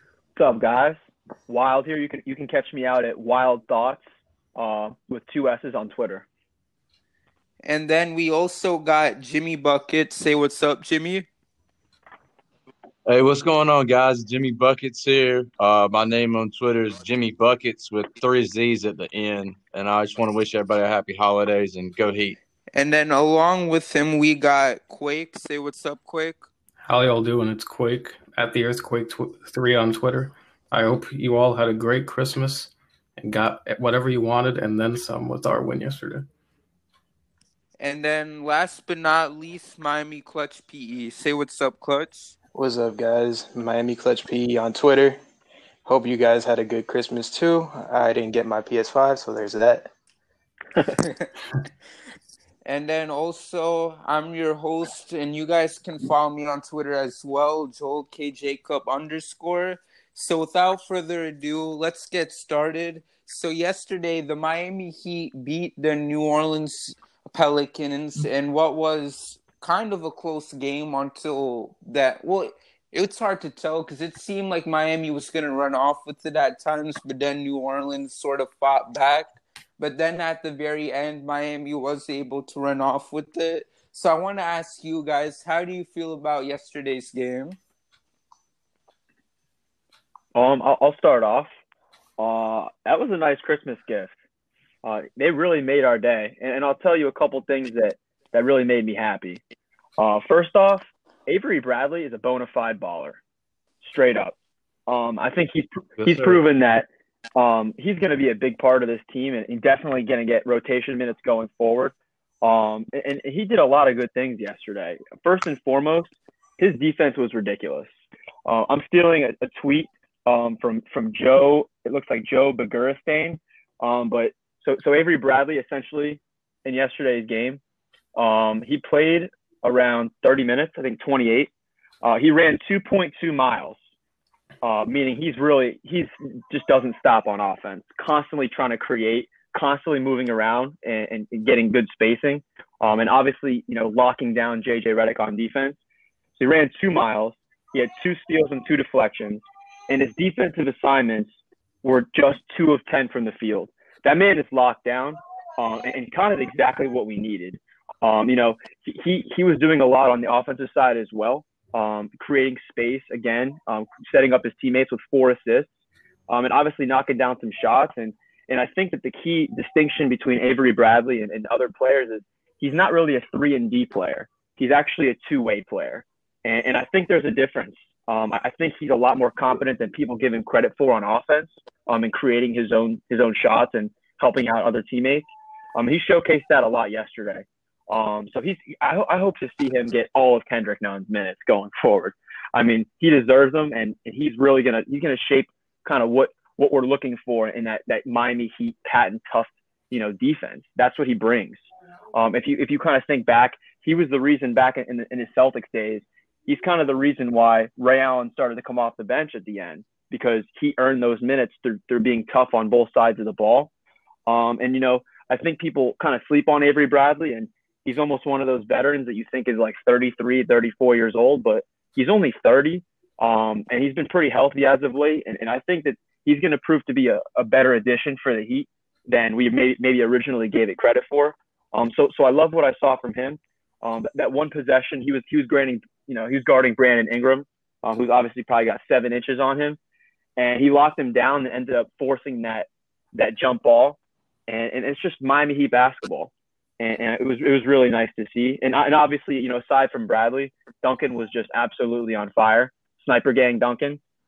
What's up, guys? Wild here. You can you can catch me out at Wild Thoughts uh, with two S's on Twitter. And then we also got Jimmy Bucket. Say what's up, Jimmy. Hey, what's going on, guys? Jimmy Buckets here. Uh, my name on Twitter is Jimmy Buckets with three Z's at the end. And I just want to wish everybody a happy holidays and go Heat. And then along with him, we got Quake. Say what's up, Quake. How y'all doing? It's Quake at the Earthquake tw- 3 on Twitter. I hope you all had a great Christmas and got whatever you wanted and then some with our win yesterday. And then last but not least, Miami Clutch PE. Say what's up, Clutch. What's up, guys? Miami Clutch PE on Twitter. Hope you guys had a good Christmas too. I didn't get my PS5, so there's that. and then also, I'm your host, and you guys can follow me on Twitter as well, Joel K Jacob underscore. So without further ado, let's get started. So yesterday, the Miami Heat beat the New Orleans Pelicans and what was kind of a close game until that. Well, it's hard to tell because it seemed like Miami was going to run off with it at times, but then New Orleans sort of fought back. But then at the very end, Miami was able to run off with it. So I want to ask you guys, how do you feel about yesterday's game? Um, I'll, start off. Uh, that was a nice Christmas gift. Uh, they really made our day, and, and I'll tell you a couple things that that really made me happy. Uh, first off, Avery Bradley is a bona fide baller, straight up. Um, I think he's he's proven that um, he's going to be a big part of this team, and, and definitely going to get rotation minutes going forward. Um, and, and, he did a lot of good things yesterday. First and foremost, his defense was ridiculous. Uh, I'm stealing a, a tweet um, from from Joe. It looks like Joe Bagurstein. Um, but so so Avery Bradley essentially in yesterday's game, um, he played around 30 minutes, I think 28. Uh, he ran 2.2 miles, uh, meaning he's really he's just doesn't stop on offense, constantly trying to create, constantly moving around and, and getting good spacing, um, and obviously you know locking down JJ Redick on defense. So he ran two miles. He had two steals and two deflections, and his defensive assignments were just two of ten from the field. That man is locked down, uh, and kind of exactly what we needed. Um, you know, he, he was doing a lot on the offensive side as well, um, creating space again, um, setting up his teammates with four assists, um, and obviously knocking down some shots. And and I think that the key distinction between Avery Bradley and, and other players is he's not really a three and D player. He's actually a two way player, and, and I think there's a difference. Um, I think he's a lot more competent than people give him credit for on offense, um, and creating his own his own shots and helping out other teammates. Um, he showcased that a lot yesterday. Um, so he's I, I hope to see him get all of Kendrick Nunn's minutes going forward. I mean, he deserves them, and and he's really gonna he's gonna shape kind of what what we're looking for in that that Miami Heat patent tough you know defense. That's what he brings. Um, if you if you kind of think back, he was the reason back in, in, in his Celtics days. He's kind of the reason why Ray Allen started to come off the bench at the end because he earned those minutes through, through being tough on both sides of the ball. Um, and you know, I think people kind of sleep on Avery Bradley, and he's almost one of those veterans that you think is like 33, 34 years old, but he's only 30. Um, and he's been pretty healthy as of late. And, and I think that he's going to prove to be a, a better addition for the Heat than we may, maybe originally gave it credit for. Um, so, so I love what I saw from him. Um, that one possession, he was, he was granting, you know, he was guarding Brandon Ingram, uh, who's obviously probably got seven inches on him. And he locked him down and ended up forcing that, that jump ball. And, and it's just Miami Heat basketball and, and, it was it was really nice to see. And and obviously, you know, aside from Bradley, Duncan was just absolutely on fire. Sniper gang Duncan,